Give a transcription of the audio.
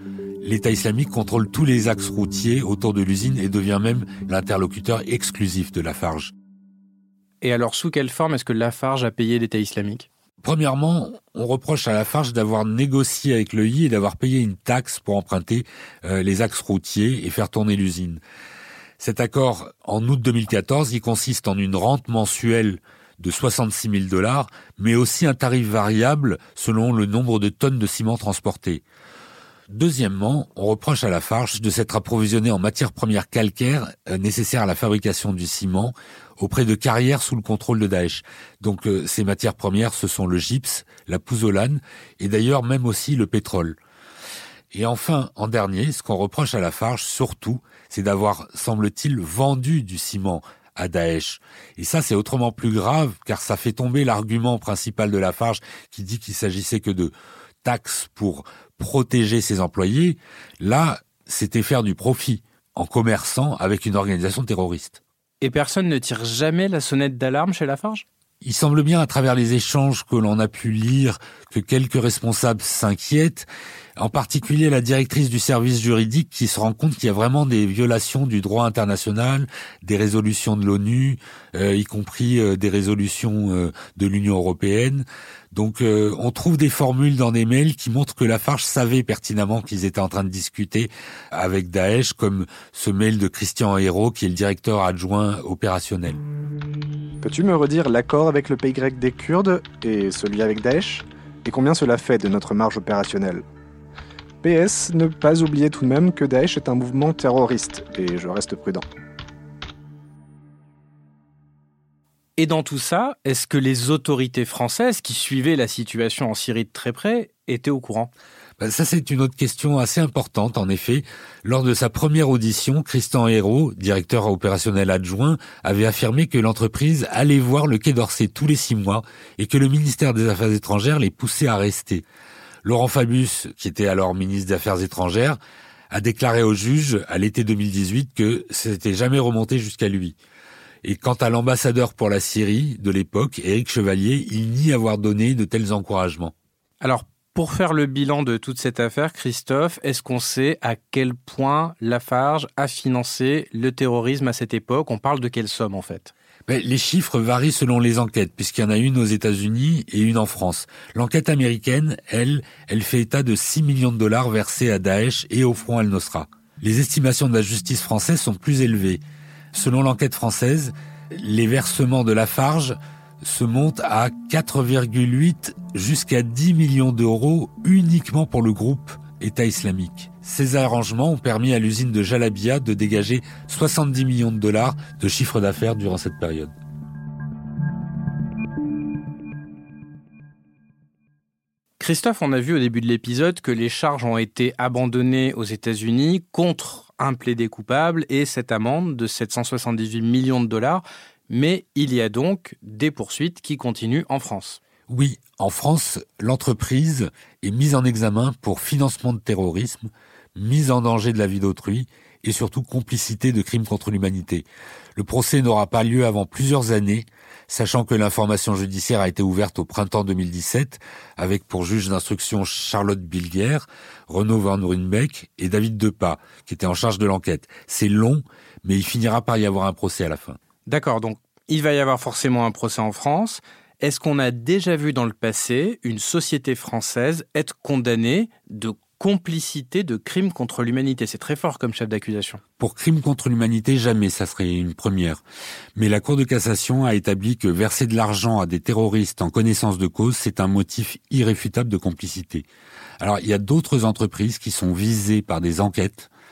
l'État islamique contrôle tous les axes routiers autour de l'usine et devient même l'interlocuteur exclusif de Lafarge. Et alors, sous quelle forme est-ce que Lafarge a payé l'État islamique? Premièrement, on reproche à Lafarge d'avoir négocié avec l'EI et d'avoir payé une taxe pour emprunter euh, les axes routiers et faire tourner l'usine. Cet accord, en août 2014, il consiste en une rente mensuelle de 66 000 dollars, mais aussi un tarif variable selon le nombre de tonnes de ciment transportées. Deuxièmement, on reproche à Lafarge de s'être approvisionné en matières premières calcaires euh, nécessaires à la fabrication du ciment auprès de carrières sous le contrôle de Daesh. Donc euh, ces matières premières, ce sont le gypse, la pouzzolane et d'ailleurs même aussi le pétrole. Et enfin, en dernier, ce qu'on reproche à Lafarge surtout, c'est d'avoir, semble-t-il, vendu du ciment à Daesh. Et ça, c'est autrement plus grave, car ça fait tomber l'argument principal de Lafarge qui dit qu'il s'agissait que de taxes pour protéger ses employés. Là, c'était faire du profit en commerçant avec une organisation terroriste. Et personne ne tire jamais la sonnette d'alarme chez Lafarge? Il semble bien, à travers les échanges que l'on a pu lire, que quelques responsables s'inquiètent, en particulier la directrice du service juridique qui se rend compte qu'il y a vraiment des violations du droit international, des résolutions de l'ONU, euh, y compris euh, des résolutions euh, de l'Union européenne. Donc on trouve des formules dans des mails qui montrent que Lafarge savait pertinemment qu'ils étaient en train de discuter avec Daesh, comme ce mail de Christian Hérault, qui est le directeur adjoint opérationnel. Peux-tu me redire l'accord avec le pays grec des Kurdes et celui avec Daesh? Et combien cela fait de notre marge opérationnelle? PS, ne pas oublier tout de même que Daesh est un mouvement terroriste, et je reste prudent. Et dans tout ça, est-ce que les autorités françaises qui suivaient la situation en Syrie de très près étaient au courant? Ben, ça, c'est une autre question assez importante, en effet. Lors de sa première audition, Christian Hérault, directeur opérationnel adjoint, avait affirmé que l'entreprise allait voir le Quai d'Orsay tous les six mois et que le ministère des Affaires étrangères les poussait à rester. Laurent Fabius, qui était alors ministre des Affaires étrangères, a déclaré au juge à l'été 2018 que c'était jamais remonté jusqu'à lui. Et quant à l'ambassadeur pour la Syrie de l'époque, Éric Chevalier, il nie avoir donné de tels encouragements. Alors pour faire le bilan de toute cette affaire, Christophe, est-ce qu'on sait à quel point Lafarge a financé le terrorisme à cette époque? On parle de quelle somme en fait? Les chiffres varient selon les enquêtes, puisqu'il y en a une aux États-Unis et une en France. L'enquête américaine, elle, elle fait état de 6 millions de dollars versés à Daesh et au Front al-Nosra. Les estimations de la justice française sont plus élevées. Selon l'enquête française, les versements de Lafarge se monte à 4,8 jusqu'à 10 millions d'euros uniquement pour le groupe État islamique. Ces arrangements ont permis à l'usine de Jalabia de dégager 70 millions de dollars de chiffre d'affaires durant cette période. Christophe, on a vu au début de l'épisode que les charges ont été abandonnées aux États-Unis contre un plaidé coupable et cette amende de 778 millions de dollars mais il y a donc des poursuites qui continuent en France. Oui, en France, l'entreprise est mise en examen pour financement de terrorisme, mise en danger de la vie d'autrui et surtout complicité de crimes contre l'humanité. Le procès n'aura pas lieu avant plusieurs années, sachant que l'information judiciaire a été ouverte au printemps 2017 avec pour juge d'instruction Charlotte Bilger, Renaud Van Ruynbeck et David Depas, qui étaient en charge de l'enquête. C'est long, mais il finira par y avoir un procès à la fin. D'accord, donc il va y avoir forcément un procès en France. Est-ce qu'on a déjà vu dans le passé une société française être condamnée de complicité de crimes contre l'humanité? C'est très fort comme chef d'accusation. Pour crimes contre l'humanité, jamais ça serait une première. Mais la Cour de cassation a établi que verser de l'argent à des terroristes en connaissance de cause, c'est un motif irréfutable de complicité. Alors, il y a d'autres entreprises qui sont visées par des enquêtes